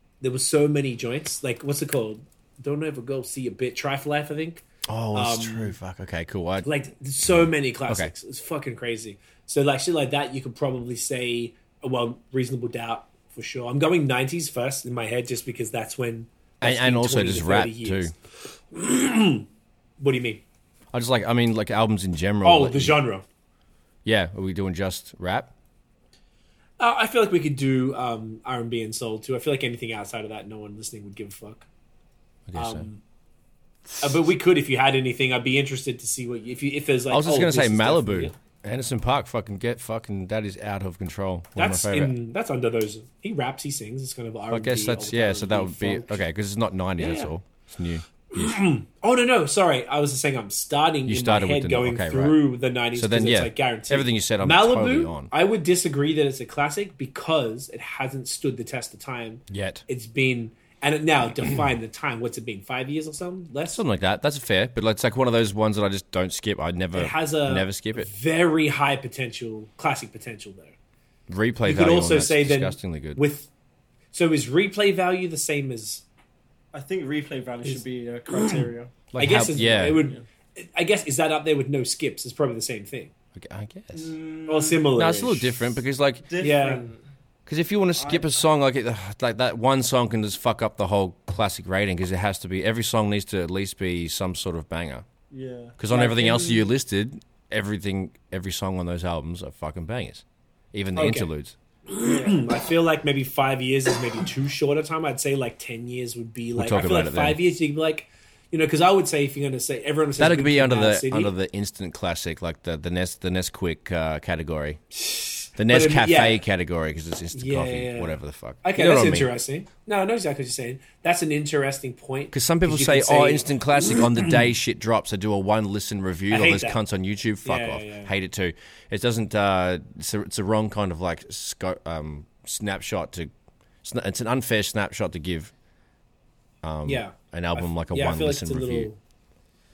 there was so many joints. Like what's it called? Don't ever go see a bit. Try for life, I think Oh, that's um, true. Fuck. Okay, cool. I, like there's Mm. so many classics. It's fucking crazy. So like shit like that, you could probably say, well, reasonable doubt for sure. I'm going '90s first in my head just because that's when. and, that's and been also 20 to just 30 rap years. too. What do you mean? I just like. I mean, like albums in general. Oh, like- the genre. yeah. Are we doing just rap? Uh, I feel like we could do um, R&B and soul too. I feel like anything outside of that, no one listening would give a fuck. I guess so. Um, Uh, but we could if you had anything. I'd be interested to see what you, if you if there's like. I was just oh, gonna this say is Malibu, definitely- Anderson Park. Fucking get fucking. That is out of control. One That's of my favorite. in that's under those. He raps, he sings. It's kind of R&B. I guess that's yeah. So that would be okay because it's not ninety. That's Yeah. all. It's new. Oh no no sorry I was just saying I'm starting you in started my with head the- going okay, right. through the 90s So then, 'cause it's yeah, like guaranteed everything you said, I'm Malibu totally on. I would disagree that it's a classic because it hasn't stood the test of time Yet. it's been and it now define the time what's it been five years or something less Something like that. That's fair, but it's like one of those ones that I just don't skip. I never it has a never skip it. very high potential classic potential though Replay you could value. on also that's say then disgustingly good. with so is replay value the same as I think replay value should be a I criteria. Like guess how- it's, yeah. it would I guess is that up there with no skips it's probably the same thing I guess. or similar No, it's a little different because like Different. Because if you want to skip a song, like it, like that one song can just fuck up the whole classic rating because it has to be every song needs to at least be some sort of banger. Yeah. Because on Like everything in- else you listed, everything every song on those albums are fucking bangers, even the Okay. interludes. yeah. I feel like maybe five years is maybe too short a time. I'd say like ten years would be like. talk I feel about like it then. five years you'd be like, you know, because I would say if you're going to say everyone says That'll Big be Kid, under Mad the City, under the instant classic, like the the Nest the Nest Quick uh, category. The Nez But, um, Cafe yeah. category because it's instant Yeah, coffee, yeah, yeah. whatever the fuck. Okay, that's interesting. No, I know exactly what you're saying. That's an interesting point. Because some people you say, can "Oh, instant classic on the day shit drops." I do a one listen review. I All hate those that. cunts on YouTube, fuck Yeah, off. yeah, yeah. Hate it too. It doesn't. Uh, it's, a, it's a wrong kind of like sco- um, snapshot to. It's, not, it's an unfair snapshot to give yeah, an album like a yeah, I one feel like listen it's a review. little-